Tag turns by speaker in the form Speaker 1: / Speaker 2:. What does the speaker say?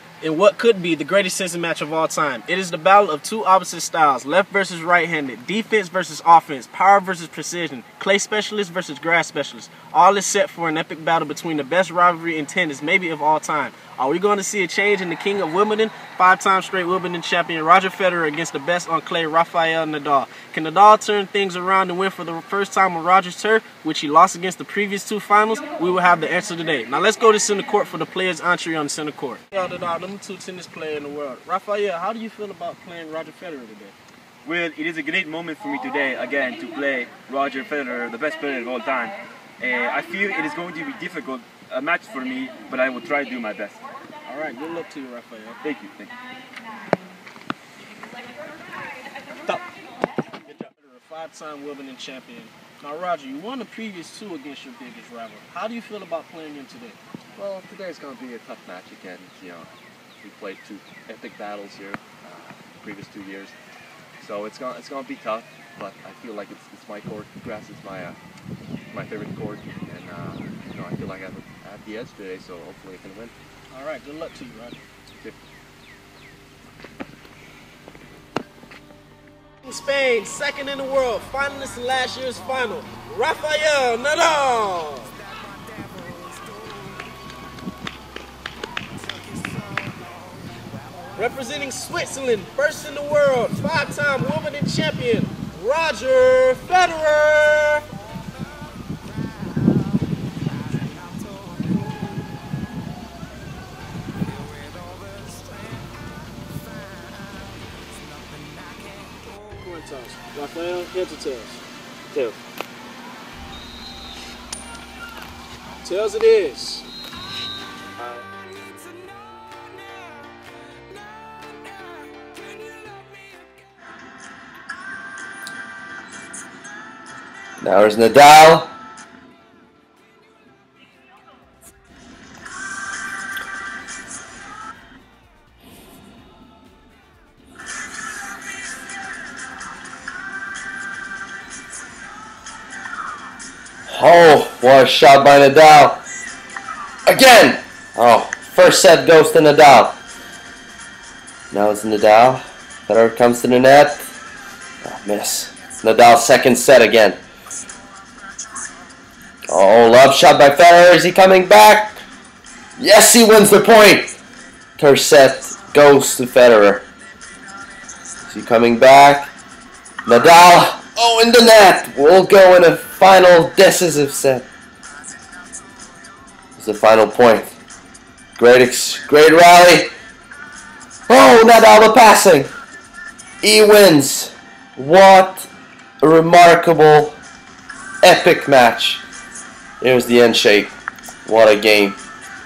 Speaker 1: In what could be the greatest sensing match of all time, it is the battle of two opposite styles, left versus right-handed, defense versus offense, power versus precision, clay specialist versus grass specialist. All is set for an epic battle between the best rivalry in tennis, maybe of all time. Are we going to see a change in the king of Wimbledon, five-time straight Wimbledon champion Roger Federer against the best on clay Rafael Nadal? Can Nadal turn things around and win for the first time on Roger's turf, which he lost against the previous two finals? We will have the answer today. Now let's go to center court for the players' entry on center court. Nadal, number two tennis player in the world. Rafael, how do you feel about playing Roger Federer today?
Speaker 2: Well, it is a great moment for me today, again, to play Roger Federer, the best player of all time. Uh, I feel it is going to be difficult, a match for me, but I will try to do my best.
Speaker 1: All right, good luck to you, Rafael.
Speaker 2: Thank you. Thank you.
Speaker 1: Stop. Good job. A five-time Wimbledon champion. Now, Roger, you won the previous two against your biggest rival. How do you feel about playing him today?
Speaker 3: Well, today's going to be a tough match again. You know, we played two epic battles here, uh, previous two years, so it's gonna it's going to be tough. But I feel like it's, it's my court. Grass is my uh, my favorite court, and uh, you know I feel like I have, I have the edge today. So hopefully I can win.
Speaker 1: All right, good luck to you, Roger. Spain, second in the world, finalist in last year's final, Rafael Nadal. Representing Switzerland, first in the world, five-time Wimbledon champion, Roger Federer. Coin toss. Rafael, heads or tails?
Speaker 3: Tails.
Speaker 1: Tails it is.
Speaker 4: Now there's Nadal. Oh, what a shot by Nadal. Again! Oh, first set goes to Nadal. Now it's Nadal. Federer comes to the net. Oh, miss. Nadal second set again. Shot by Federer. Is he coming back? Yes, he wins the point. Third set goes to Federer. Is he coming back? Nadal. Oh, in the net. We'll go in a final decisive set. It's the final point. Great, ex great rally. Oh, Nadal the passing. He wins. What a remarkable, epic match. Here's the end shake. What a game.